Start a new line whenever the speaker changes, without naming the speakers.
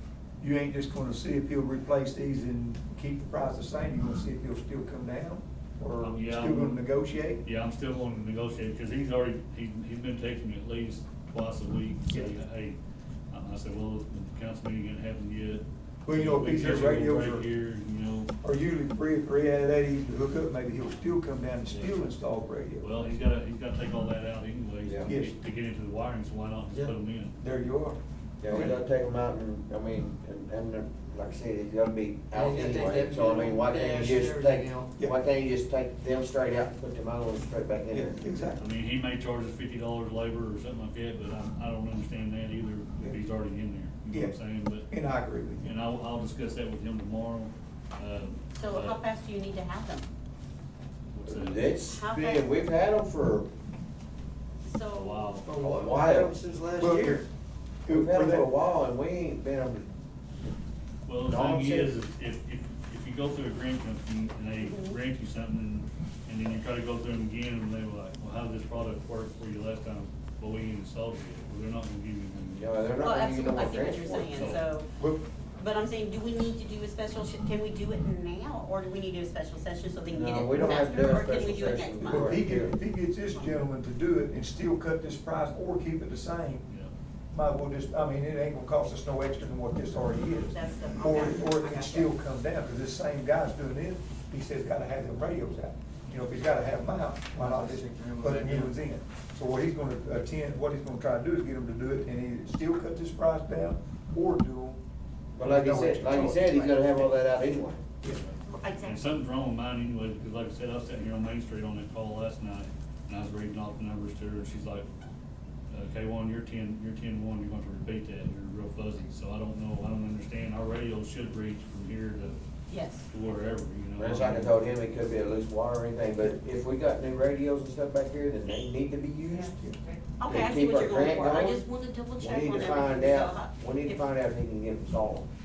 you ain't just gonna see if he'll replace these and keep the price the same, you gonna see if he'll still come down? Or
Um, yeah,
still gonna
I'm-
negotiate?
Yeah, I'm still going to negotiate, because he's already, he, he's been texting me at least twice a week, saying,
Yeah.
hey, and I said, well, the council meeting ain't happened yet.
Well, you know, if
We
he's
catch
here
a little
radios
break
are-
Here, you know,
Or usually three, three out of that, he's to hook up, maybe he'll still come down and still
Yeah.
install the radio.
well, he's gotta, he's gotta take all that out anyways,
Yeah.
to
Yes.
get, to get into the wiring, so why not just
Yeah.
put them in?
There you are.
Yeah, we gotta take them out and, I mean, and, and they're- like I said, it's gotta be
Yeah,
out
you gotta
anyway,
take
so I mean, why
that
can't
dash
you
and
just
everything
take,
out.
why can't you just take them straight out and put them out and straight back in
Yeah,
there?
I
exactly.
mean, he may charge us fifty dollars labor or something like that, but I, I don't understand that either, if
Yeah.
he's already in there, you know what
Yeah.
I'm saying,
And I agree with
but,
you.
and I'll, I'll discuss that with him tomorrow, um.
So
but-
how fast do you need to have them?
what's that?
That's
How
been,
fast-
we've had them for,
So.
Wow.
Oh,
Oh,
Why?
Why, since last
Well,
year.
we've
for
had them for
that-
a while and we ain't been, able
Well, the
No,
thing
I'm
is,
serious.
if, if, if you go through a grant company and they
Mhm.
grant you something and, and then you try to go through them again and they were like, well, how did this product work for you last time? Well, we ain't installed it yet. Well, they're not gonna give you
to,
anything.
you know, they're
Well,
not gonna use no
absolutely, I
more
see what you're
transport.
saying,
so-
so,
Well,
but I'm saying, do we need to do a special, sh- can we do it now, or do we need to do a special session so they can get
No, we
it
don't have to do
faster,
a
or can we
special
do it next
session.
Well, if
month?
he gets, if he gets this gentleman to do it and still cut this price or keep it the same,
Yeah.
might well just, I mean, it ain't gonna cost us no extra than what this already is.
That's the-
Or,
okay,
or
I
it can
gotcha.
still come down, cause this same guy's doing it, he says gotta have them radios out. You know, if he's gotta have them out, why not just put the new ones in? So what he's gonna attend, what he's gonna try to do is get him to do it and either still cut this price down or do them.
But like you said, like you said, he's gonna have all that out anyway.
And
Exactly.
something's wrong with mine anyway, because like I said, I was sitting here on Main Street on that call last night and I was reading off the numbers to her and she's like, okay, one, you're ten, you're ten one, you're gonna have to repeat that. You're real fuzzy. So I don't know, I don't understand. Our radio should reach from here to
Yes,
to wherever, you know.
That's like I told him, it could be a loose wire or anything, but if we got new radios and stuff back here, then they need to be used.
okay, I
They
see
keep
what
our
you're going
grant
for, I
going.
just wanted to double
We
check on
need to
everything.
find
so
out,
I-
we need to
if-
find out if he can get them solved.